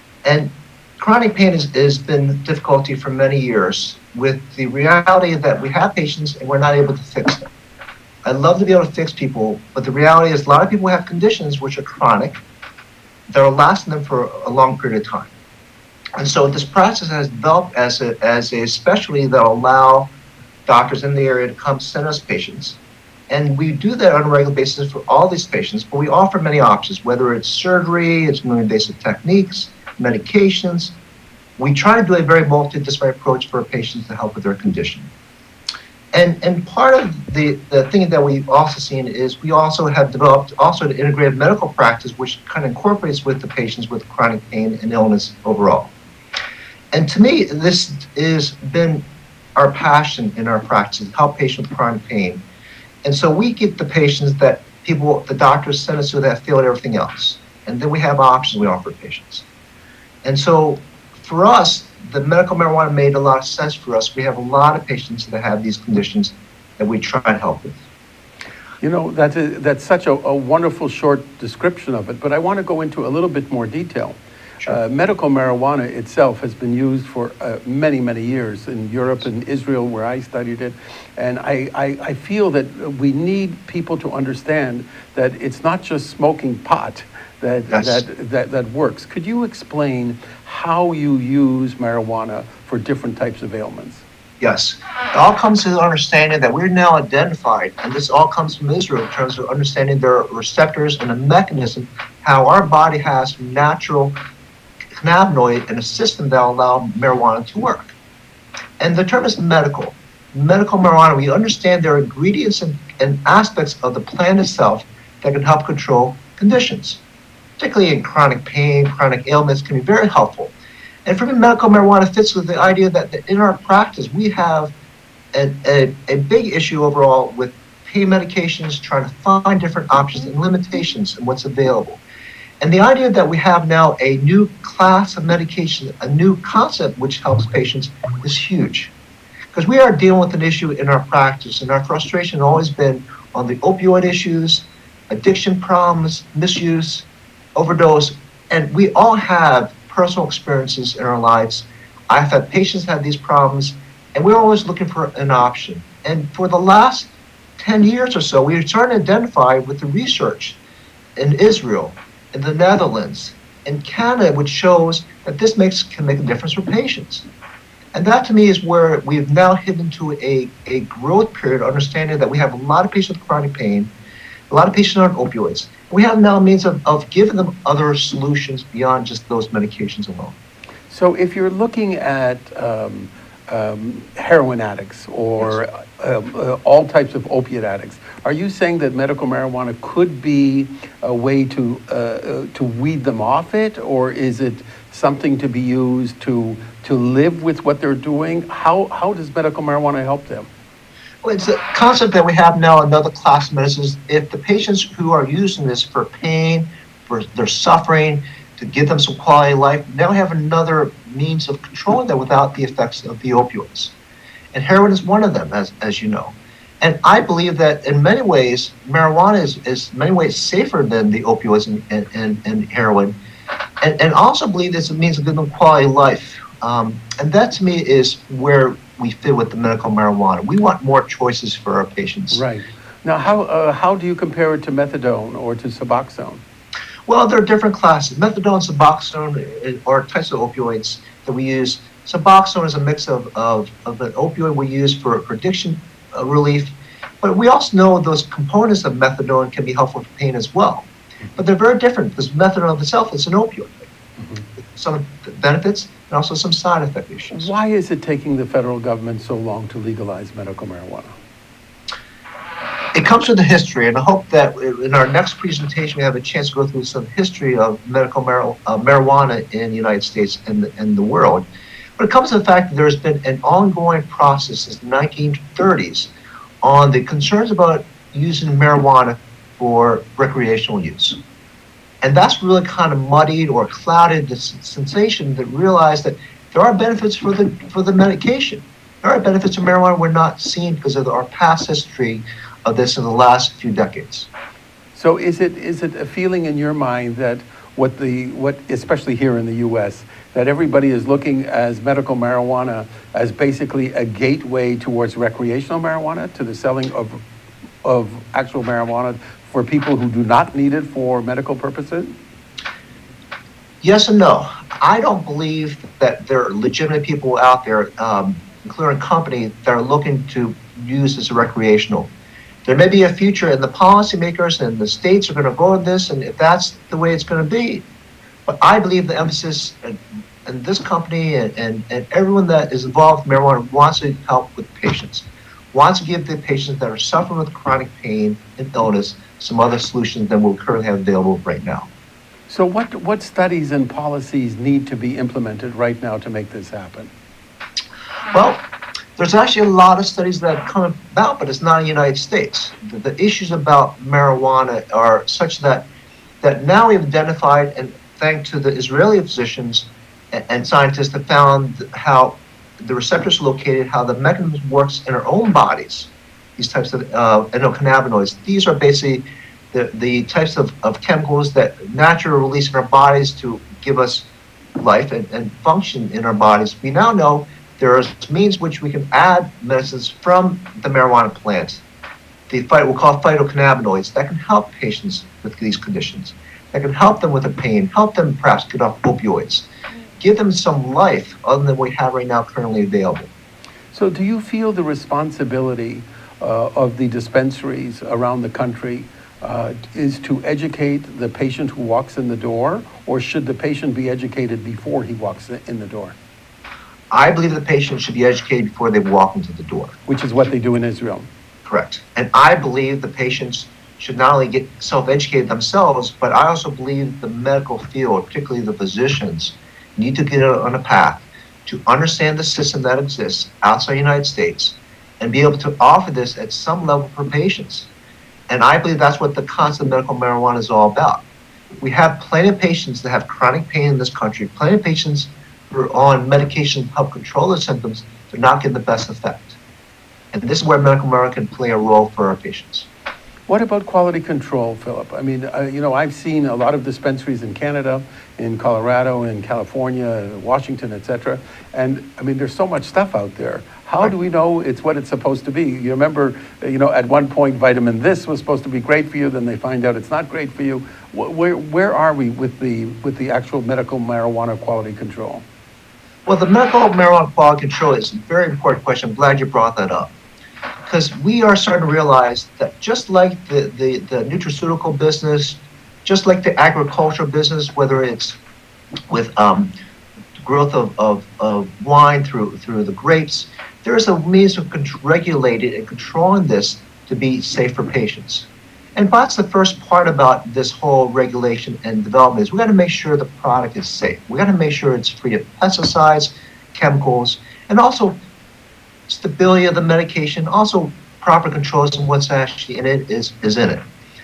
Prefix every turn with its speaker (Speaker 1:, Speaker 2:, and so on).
Speaker 1: And chronic pain has, has been difficulty for many years with the reality that we have patients and we're not able to fix them. I'd love to be able to fix people, but the reality is a lot of people have conditions which are chronic that are lasting them for a long period of time. And so this process has developed as a, as a specialty that will allow doctors in the area to come send us patients. And we do that on a regular basis for all these patients, but we offer many options, whether it's surgery, it's minimally invasive techniques, medications. We try to do a very multidisciplinary approach for patients to help with their condition. And, and part of the, the thing that we've also seen is we also have developed also an integrated medical practice which kind of incorporates with the patients with chronic pain and illness overall. And to me, this has been our passion in our practice, help patients with chronic pain. And so we give the patients that people, the doctors send us to that failed everything else. And then we have options we offer patients. And so for us, the medical marijuana made a lot of sense for us. We have a lot of patients that have these conditions that we try and help with.
Speaker 2: You know, that is, that's such a, a wonderful short description of it, but I want to go into a little bit more detail.
Speaker 1: Sure.
Speaker 2: Uh, medical marijuana itself has been used for uh, many, many years in Europe and Israel, where I studied it. And I, I, I feel that we need people to understand that it's not just smoking pot that,
Speaker 1: Yes.
Speaker 2: that, that, that works. Could you explain how you use marijuana for different types of ailments?
Speaker 1: Yes. It all comes to the understanding that we're now identified, and this all comes from Israel in terms of understanding their receptors and the mechanism, how our body has natural cannabinoid in a system that allow marijuana to work. And the term is medical. Medical marijuana, we understand there are ingredients and, and aspects of the plant itself that can help control conditions. Particularly in chronic pain, chronic ailments can be very helpful. And for me, medical marijuana fits with the idea that, in our practice, we have a, a, a big issue overall with pain medications, trying to find different options and limitations and what's available. And the idea that we have now a new class of medication, a new concept which helps patients is huge. Because we are dealing with an issue in our practice, and our frustration has always been on the opioid issues, addiction problems, misuse, overdose, and we all have personal experiences in our lives. I've had patients have these problems, and we're always looking for an option. And for the last 10 years or so, we are starting to identify with the research in Israel, in the Netherlands, in Canada, which shows that this makes can make a difference for patients. And that to me is where we've now hit into a, a growth period, understanding that we have a lot of patients with chronic pain, a lot of patients on opioids. We have now means of, of giving them other solutions beyond just those medications alone.
Speaker 2: So if you're looking at um, um, heroin addicts or um, uh, all types of opiate addicts, are you saying that medical marijuana could be a way to uh, uh, to weed them off it, or is it something to be used to to live with what they're doing? How how does medical marijuana help them?
Speaker 1: It's a concept that we have now, another class of medicines. If the patients who are using this for pain, for their suffering, to give them some quality of life, now we have another means of controlling that without the effects of the opioids. And heroin is one of them, as, as you know. And I believe that in many ways, marijuana is, is in many ways safer than the opioids and, and, and, and heroin. And, and also believe this means a good quality of life. Um, and that to me is where we fit with the medical marijuana. We want more choices for our patients.
Speaker 2: Right. Now, how, uh, how do you compare it to methadone or to Suboxone?
Speaker 1: Well, there are different classes. Methadone, Suboxone uh, are types of opioids that we use. Suboxone is a mix of, of, of an opioid we use for, for addiction uh, relief, but we also know those components of methadone can be helpful for pain as well. But they're very different because methadone itself is an opioid. Some of the benefits and also some side effect issues.
Speaker 2: Why is it taking the federal government so long to legalize medical marijuana?
Speaker 1: It comes with the history, and I hope that in our next presentation we have a chance to go through some history of medical mar- uh, marijuana in the United States and the, and the world. But it comes to the fact that there's been an ongoing process since the 1930s on the concerns about using marijuana for recreational use. And that's really kind of muddied or clouded the sensation that realized that there are benefits for the for the medication. There are benefits of marijuana we're not seeing because of our past history of this in the last few decades.
Speaker 2: So is it is it a feeling in your mind that what the what especially here in the US that everybody is looking as medical marijuana as basically a gateway towards recreational marijuana to the selling of of actual marijuana for people who do not need it for medical purposes?
Speaker 1: Yes and no. I don't believe that there are legitimate people out there, um, including companies, that are looking to use a recreational there may be a future, and the policymakers and the states are going to vote on this, and if that's the way it's going to be. But I believe the emphasis, and, and this company and, and, and everyone that is involved with marijuana wants to help with patients, wants to give the patients that are suffering with chronic pain and illness some other solutions than we currently have available right now.
Speaker 2: So, what, what studies and policies need to be implemented right now to make this happen?
Speaker 1: Well, there's actually a lot of studies that have come about, but it's not in the United States. The, the issues about marijuana are such that that now we've identified, and thanks to the Israeli physicians and, and scientists, have found how the receptors are located, how the mechanism works in our own bodies. These types of uh, endocannabinoids. These are basically the, the types of, of chemicals that naturally release in our bodies to give us life and, and function in our bodies. We now know there are means which we can add medicines from the marijuana plant. The phyto, we'll call phytocannabinoids that can help patients with these conditions, that can help them with the pain, help them perhaps get off opioids, give them some life other than we have right now currently available.
Speaker 2: So, do you feel the responsibility of the dispensaries around the country uh, is to educate the patient who walks in the door, or should the patient be educated before he walks in the door?
Speaker 1: I believe the patient should be educated before they walk into the door.
Speaker 2: Which is what they do in Israel.
Speaker 1: Correct. And I believe the patients should not only get self-educated themselves, but I also believe the medical field, particularly the physicians, need to get on a path to understand the system that exists outside the United States and be able to offer this at some level for patients. And I believe that's what the concept of medical marijuana is all about. We have plenty of patients that have chronic pain in this country, plenty of patients who are on medication to help control the symptoms, they're not getting the best effect. And this is where medical marijuana can play a role for our patients.
Speaker 2: What about quality control, Philip? I mean, uh, you know, I've seen a lot of dispensaries in Canada, in Colorado, in California, Washington, etc. And I mean, there's so much stuff out there. How do we know it's what it's supposed to be? You remember, uh, you know, at one point, vitamin this was supposed to be great for you, then they find out it's not great for you. Where, where are we with the, with the actual medical marijuana quality control?
Speaker 1: Well, the medical marijuana quality control is a very important question. I'm glad you brought that up. Because we are starting to realize that just like the, the, the nutraceutical business, just like the agricultural business, whether it's with um, growth of, of, of wine through, through the grapes, there is a means of regulating and controlling this to be safe for patients. And that's the first part about this whole regulation and development is we got to make sure the product is safe. We got to make sure it's free of pesticides, chemicals, and also stability of the medication, also proper controls and what's actually in it is, is in it.